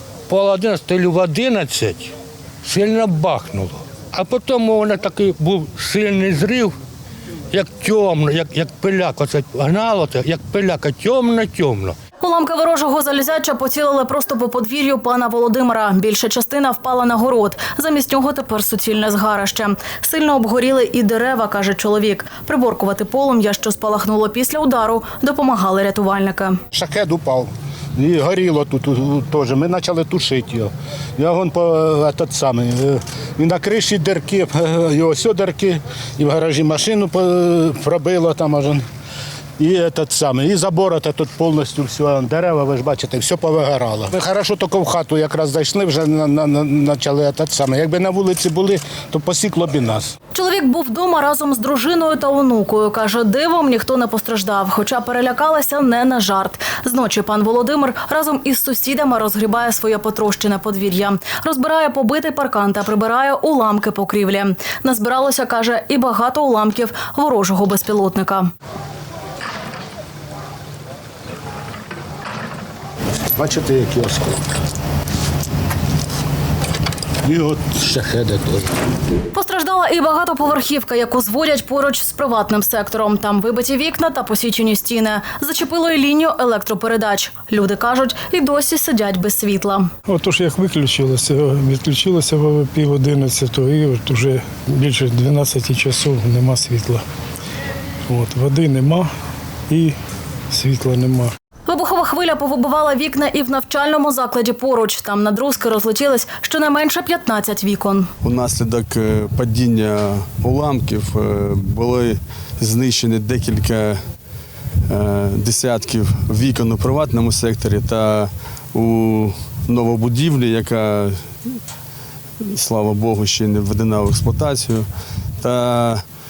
пол одинадцять или в одинадцять сильно бахнуло. А потім мене такий був сильний зрив, як темно, як, як пиляк. Оце гнало, як пиляка, темно-темно. Уламки ворожого залізяча поцілили просто по подвір'ю пана Володимира. Більша частина впала на город. Замість нього тепер суцільне згарище. Сильно обгоріли і дерева, каже чоловік. Приборкувати полум'я, що спалахнуло після удару, допомагали рятувальники. Шахет упав. І горіло тут теж. Ми почали тушити його. І вон по е, этот самий, е, і на криші дирки, е, і ось дирки, і в гаражі машину пробило там аж і этот самий, і забор этот тут повністю все, дерева, ви ж бачите, все повигорало. Ми хорошо тільки в хату якраз зайшли, вже на, на, на, почали этот саме. Якби на вулиці були, то посікло б нас. Чоловік був вдома разом з дружиною та онукою. Каже, дивом ніхто не постраждав, хоча перелякалася не на жарт. Зночі пан Володимир разом із сусідами розгрібає своє потрощене подвір'я, розбирає побитий паркан та прибирає уламки покрівлі. Назбиралося, каже, і багато уламків ворожого безпілотника. Бачите, які осколки. І от шахеди теж. Постраждала і багатоповерхівка, яку зводять поруч з приватним сектором. Там вибиті вікна та посічені стіни. Зачепило і лінію електропередач. Люди кажуть, і досі сидять без світла. Отож, як виключилося, відключилося в пів одинадцятого, і от уже більше 12 часов нема світла. От, води нема і світла нема. Вибухова хвиля повибивала вікна і в навчальному закладі поруч. Там на друзки розлетілись щонайменше 15 вікон. Унаслідок е, падіння уламків е, були знищені декілька е, десятків вікон у приватному секторі та у новобудівлі, яка, слава Богу, ще не введена в експлуатацію. Та